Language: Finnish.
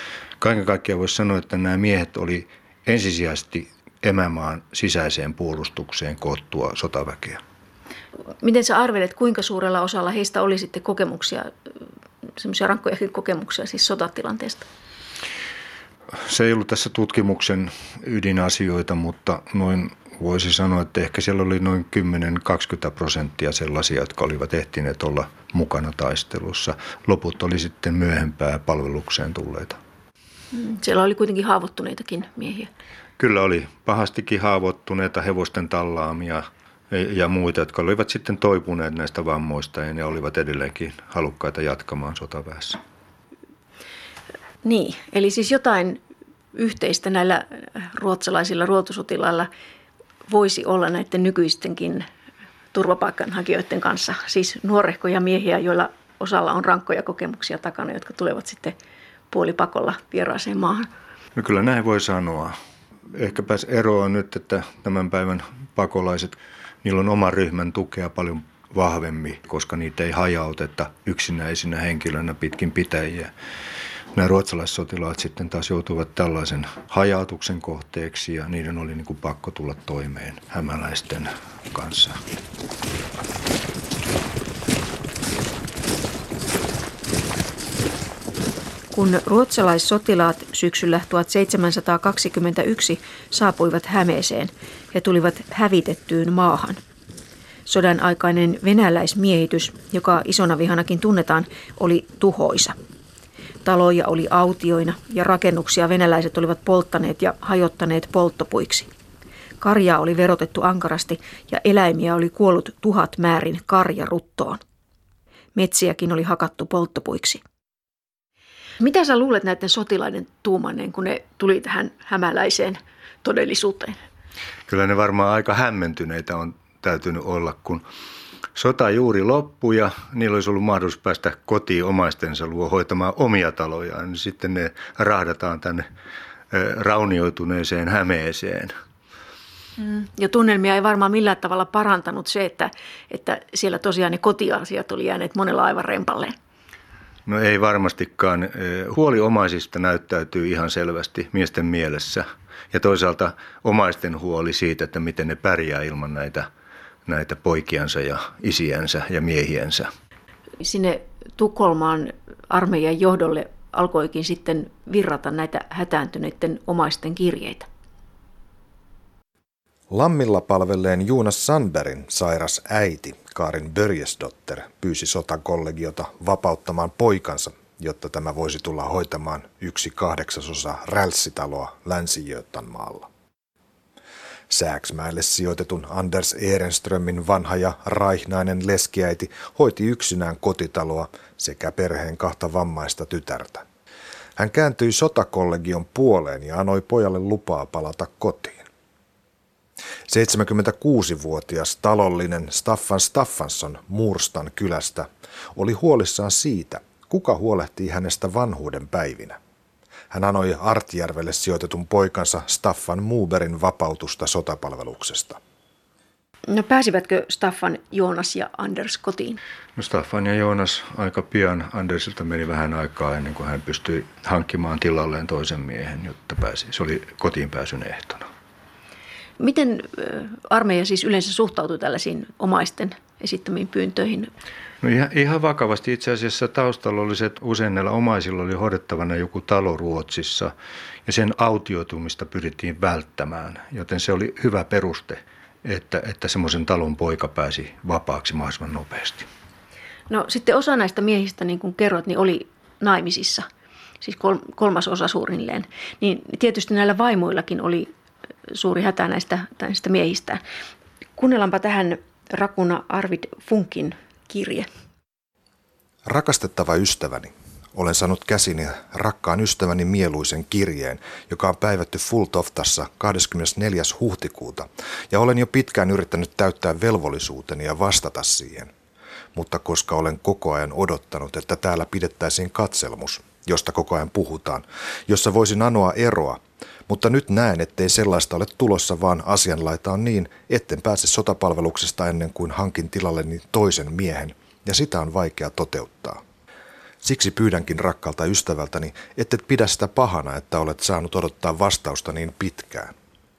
Kaiken kaikkiaan voisi sanoa, että nämä miehet oli ensisijaisesti emämaan sisäiseen puolustukseen koottua sotaväkeä. Miten sä arvelet, kuinka suurella osalla heistä oli sitten kokemuksia, semmoisia rankkojakin kokemuksia siis sotatilanteesta? Se ei ollut tässä tutkimuksen ydinasioita, mutta noin voisi sanoa, että ehkä siellä oli noin 10-20 prosenttia sellaisia, jotka olivat ehtineet olla mukana taistelussa. Loput oli sitten myöhempää palvelukseen tulleita. Mm, siellä oli kuitenkin haavoittuneitakin miehiä. Kyllä oli pahastikin haavoittuneita hevosten tallaamia ja muita, jotka olivat sitten toipuneet näistä vammoista ja ne olivat edelleenkin halukkaita jatkamaan sotaväessä. Niin, eli siis jotain yhteistä näillä ruotsalaisilla ruotusotilailla voisi olla näiden nykyistenkin turvapaikanhakijoiden kanssa. Siis nuorehkoja miehiä, joilla osalla on rankkoja kokemuksia takana, jotka tulevat sitten puolipakolla vieraaseen maahan. No kyllä näin voi sanoa. Ehkäpä ero on nyt, että tämän päivän pakolaiset, niillä on oma ryhmän tukea paljon vahvemmin, koska niitä ei hajauteta yksinäisinä henkilönä pitkin pitäjiä nämä ruotsalaissotilaat sitten taas joutuivat tällaisen hajautuksen kohteeksi ja niiden oli niin kuin pakko tulla toimeen hämäläisten kanssa. Kun ruotsalaissotilaat syksyllä 1721 saapuivat Hämeeseen, he tulivat hävitettyyn maahan. Sodan aikainen venäläismiehitys, joka isona vihanakin tunnetaan, oli tuhoisa – Taloja oli autioina ja rakennuksia venäläiset olivat polttaneet ja hajottaneet polttopuiksi. Karjaa oli verotettu ankarasti ja eläimiä oli kuollut tuhat määrin karjaruttoon. Metsiäkin oli hakattu polttopuiksi. Mitä sä luulet näiden sotilaiden tuumanneen, kun ne tuli tähän hämäläiseen todellisuuteen? Kyllä ne varmaan aika hämmentyneitä on täytynyt olla, kun Sota juuri loppui ja niillä olisi ollut mahdollisuus päästä kotiin omaistensa luo hoitamaan omia talojaan. Niin sitten ne rahdataan tänne raunioituneeseen Hämeeseen. Mm. Ja tunnelmia ei varmaan millään tavalla parantanut se, että, että siellä tosiaan ne kotiasiat oli jääneet monella aivan rempalleen. No ei varmastikaan. Huoli omaisista näyttäytyy ihan selvästi miesten mielessä – Ja toisaalta omaisten huoli siitä, että miten ne pärjää ilman näitä, näitä poikiansa ja isiänsä ja miehiensä. Sinne Tukholmaan armeijan johdolle alkoikin sitten virrata näitä hätääntyneiden omaisten kirjeitä. Lammilla palvelleen Juunas Sandbergin sairas äiti Kaarin Börjesdotter pyysi sotakollegiota vapauttamaan poikansa, jotta tämä voisi tulla hoitamaan yksi kahdeksasosa rälssitaloa länsi maalla. Sääksmäelle sijoitetun Anders Ehrenströmin vanha ja raihnainen leskiäiti hoiti yksinään kotitaloa sekä perheen kahta vammaista tytärtä. Hän kääntyi sotakollegion puoleen ja anoi pojalle lupaa palata kotiin. 76-vuotias talollinen Staffan Staffansson Muurstan kylästä oli huolissaan siitä, kuka huolehtii hänestä vanhuuden päivinä. Hän anoi Artjärvelle sijoitetun poikansa Staffan Muuberin vapautusta sotapalveluksesta. No pääsivätkö Staffan, Joonas ja Anders kotiin? No Staffan ja Joonas aika pian. Andersilta meni vähän aikaa ennen kuin hän pystyi hankkimaan tilalleen toisen miehen, jotta pääsi. Se oli kotiin pääsyn ehtona. Miten armeija siis yleensä suhtautui tällaisiin omaisten esittämiin pyyntöihin? No ihan, ihan vakavasti itse asiassa taustalla oli se, että usein näillä omaisilla oli hoidettavana joku talo Ruotsissa ja sen autioitumista pyrittiin välttämään, joten se oli hyvä peruste, että, että semmoisen talon poika pääsi vapaaksi mahdollisimman nopeasti. No sitten osa näistä miehistä, niin kuin kerroit, niin oli naimisissa, siis kolmas osa suunnilleen. Niin tietysti näillä vaimoillakin oli suuri hätä näistä, näistä miehistä. Kuunnellaanpa tähän Rakuna Arvid Funkin kirje. Rakastettava ystäväni, olen saanut käsini rakkaan ystäväni mieluisen kirjeen, joka on päivätty Fultoftassa 24. huhtikuuta, ja olen jo pitkään yrittänyt täyttää velvollisuuteni ja vastata siihen. Mutta koska olen koko ajan odottanut, että täällä pidettäisiin katselmus, josta koko ajan puhutaan, jossa voisin anoa eroa, mutta nyt näen, ettei sellaista ole tulossa, vaan asianlaita on niin, etten pääse sotapalveluksesta ennen kuin hankin tilalleni toisen miehen, ja sitä on vaikea toteuttaa. Siksi pyydänkin rakkalta ystävältäni, ettet pidä sitä pahana, että olet saanut odottaa vastausta niin pitkään.